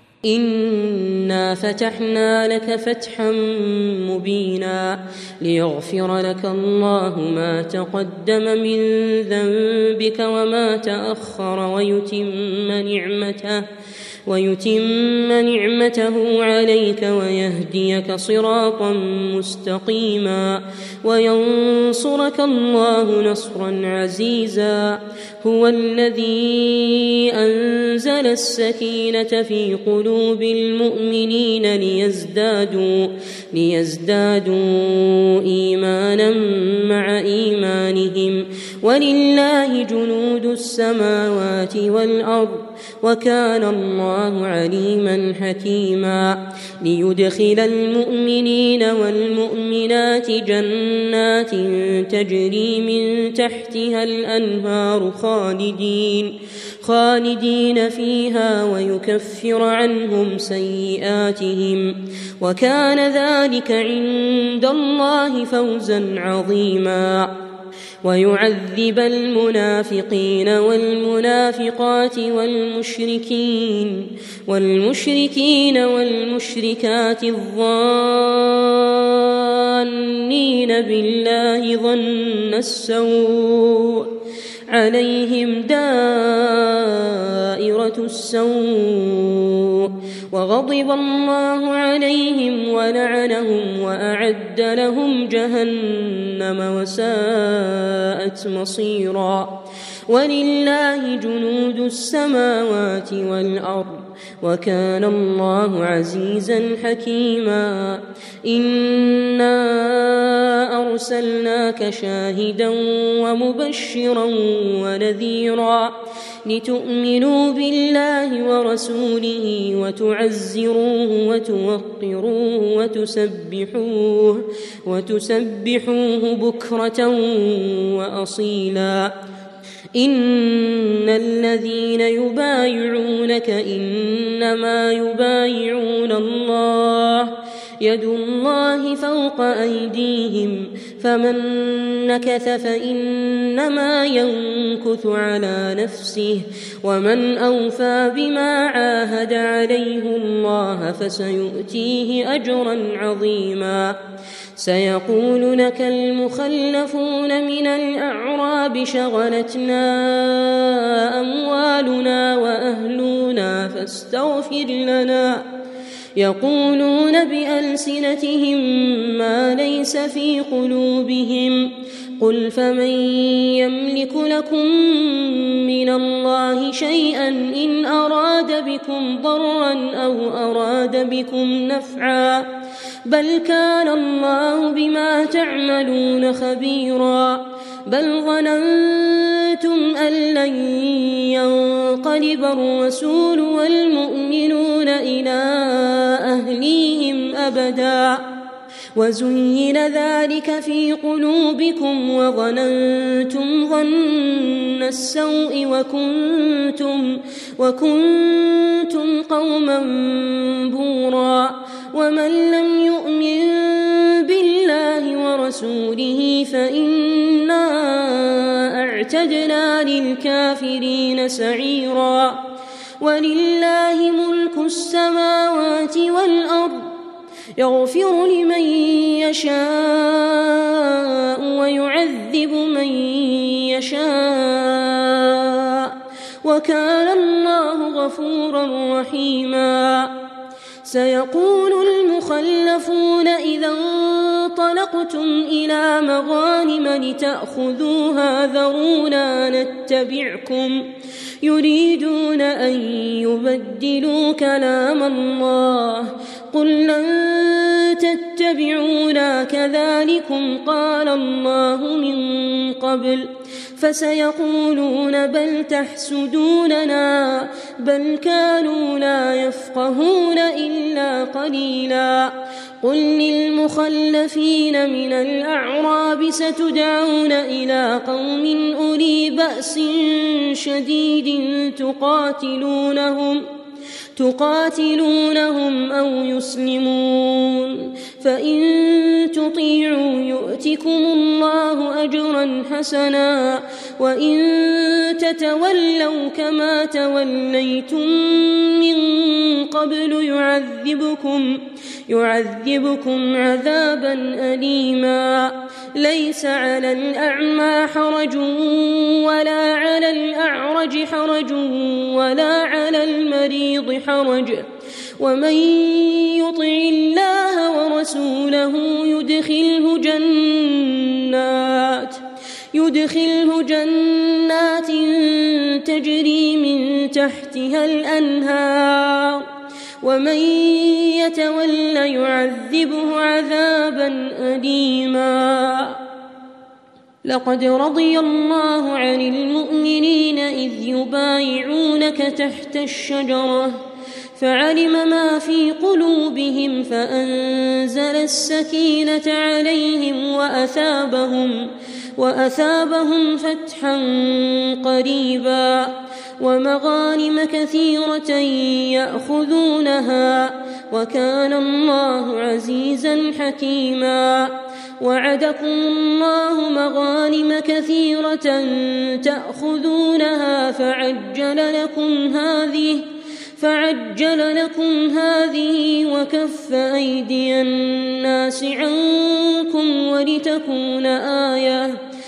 إنا فتحنا لك فتحا مبينا ليغفر لك الله ما تقدم من ذنبك وما تأخر ويتم نعمته ويتم نعمته عليك ويهديك صراطا مستقيما وينصرك الله نصرا عزيزا هو الذي أنزل السكينة في قلوب المؤمنين ليزدادوا ليزدادوا إيمانا مع إيمانهم ولله جنود السماوات والأرض وكان الله عليما حكيما ليدخل المؤمنين والمؤمنات جنات تجري من تحتها الأنهار خالدين خالدين فيها ويكفر عنهم سيئاتهم. وكان ذلك عند الله فوزا عظيما. ويعذب المنافقين والمنافقات والمشركين والمشركين والمشركات الظانين بالله ظن السوء عليهم دائرة السوء وغضب الله عليهم ولعنهم وأعد لهم جهنم وساءت مصيرا. ولله جنود السماوات والأرض وكان الله عزيزا حكيما. إنا أرسلناك شاهدا ومبشرا ونذيرا. لتؤمنوا بالله ورسوله وتعزروه وتوقروه وتسبحوه وتسبحوه بكرة وأصيلا. إن الذين يبايعونك إنما يبايعون الله يد الله فوق أيديهم فمن نكث فإنما ينكث على نفسه ومن أوفى بما عاهد عليه الله فسيؤتيه أجرا عظيما. سيقول لك المخلفون من الأعراب شغلتنا أموالنا وأهلنا فاستغفر لنا. يقولون بألسنتهم ما ليس في قلوبهم قل فمن يملك لكم من الله شيئا إن أراد بكم ضرا أو أراد بكم نفعا بل كان الله بما تعملون خبيرا بل ظننتم أن لن ينقلب الرسول والمؤمنون إلى أهليهم أبدا وزين ذلك في قلوبكم وظننتم ظن السوء وكنتم وكنتم قوما بورا ومن لم يؤمن بالله ورسوله فإنا أعتدنا للكافرين سعيرا. ولله ملك السماوات والأرض يغفر لمن يشاء ويعذب من يشاء. وكان الله غفورا رحيما. سيقول المخلفون إذا انطلقتم إلى مغانم لتأخذوها ذرونا نتبعكم يريدون أن يبدلوا كلام الله قل لن تتبعونا كذلكم قال الله من قبل فسيقولون بل تحسدوننا بل كانوا لا يفقهون إلا قليلا قل للمخلفين من الأعراب ستدعون إلى قوم أولي بأس شديد تقاتلونهم تقاتلونهم أو يسلمون فإن تطيعوا يؤتكم الله أجرا حسنا وإن تتولوا كما توليتم من قبل يعذبكم يعذبكم عذابا أليما ليس على الأعمى حرج ولا على الأعرج حرج ولا على المريض حرج. ومن يطع الله ورسوله يدخله جنات يدخله جنات تجري من تحتها الأنهار. ومن يتول يعذبه عذابا أليما. لقد رضي الله عن المؤمنين إذ يبايعونك تحت الشجرة فعلم ما في قلوبهم فأنزل السكينة عليهم وأثابهم وأثابهم فتحا قريبا. ومغانم كثيرة يأخذونها وكان الله عزيزا حكيما. وعدكم الله مغانم كثيرة تأخذونها فعجل لكم هذه فعجل لكم هذه وكف أيدي الناس عنكم ولتكون آية